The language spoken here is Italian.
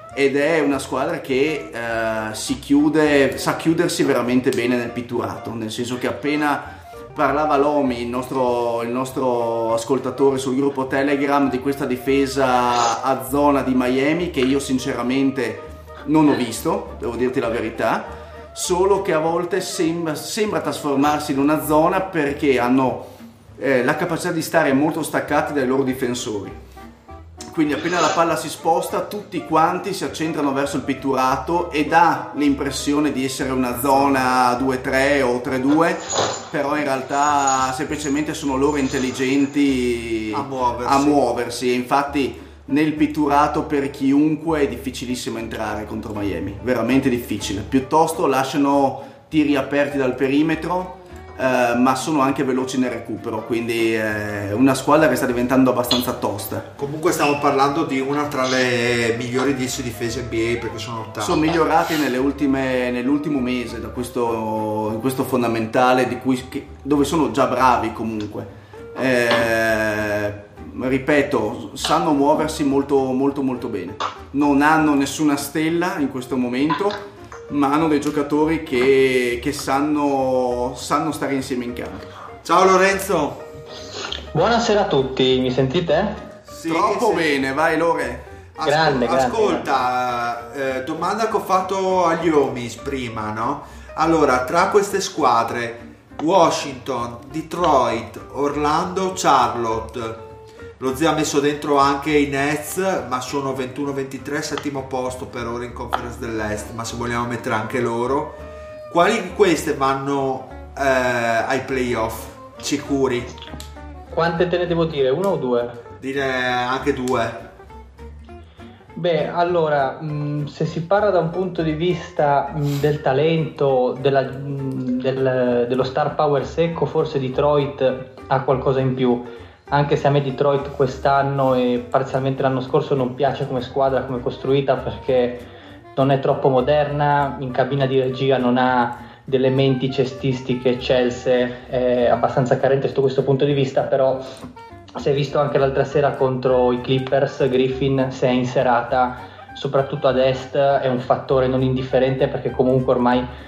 ed è una squadra che eh, si chiude, sa chiudersi veramente bene nel pitturato, nel senso che appena parlava Lomi, il nostro, il nostro ascoltatore sul gruppo Telegram, di questa difesa a zona di Miami che io sinceramente non ho visto, devo dirti la verità, solo che a volte sembra, sembra trasformarsi in una zona perché hanno eh, la capacità di stare molto staccati dai loro difensori. Quindi appena la palla si sposta tutti quanti si accentrano verso il pitturato e dà l'impressione di essere una zona 2-3 o 3-2, però in realtà semplicemente sono loro intelligenti A muoversi. a muoversi. Infatti nel pitturato per chiunque è difficilissimo entrare contro Miami, veramente difficile. Piuttosto lasciano tiri aperti dal perimetro, eh, ma sono anche veloci nel recupero, quindi è una squadra che sta diventando abbastanza tosta. Comunque stiamo parlando di una tra le migliori 10 difese NBA perché sono ottave. Sono migliorati nelle ultime- nell'ultimo mese da questo, questo fondamentale di cui, che- dove sono già bravi comunque. Eh, ripeto, sanno muoversi molto molto molto bene. Non hanno nessuna stella in questo momento, ma hanno dei giocatori che, che sanno, sanno stare insieme in campo. Ciao Lorenzo. Buonasera a tutti, mi sentite? Sì, Troppo sì. bene, vai Lore. Ascol- Grande, grande, Ascolta, eh, domanda che ho fatto agli Omis prima, no? Allora, tra queste squadre, Washington, Detroit, Orlando, Charlotte, lo zio ha messo dentro anche i Nets, ma sono 21-23, settimo posto per ora in Conference dell'Est, ma se vogliamo mettere anche loro, quali di queste vanno eh, ai playoff? Sicuri? Quante te ne devo dire? Una o due? Dire anche due. Beh, allora, mh, se si parla da un punto di vista mh, del talento, della- mh, del- dello star power secco, forse Detroit ha qualcosa in più. Anche se a me Detroit quest'anno e parzialmente l'anno scorso non piace come squadra, come costruita, perché non è troppo moderna, in cabina di regia non ha delle menti cestistiche eccelse, è abbastanza carente sotto questo punto di vista, però si è visto anche l'altra sera contro i Clippers, Griffin si è inserata soprattutto ad est, è un fattore non indifferente perché comunque ormai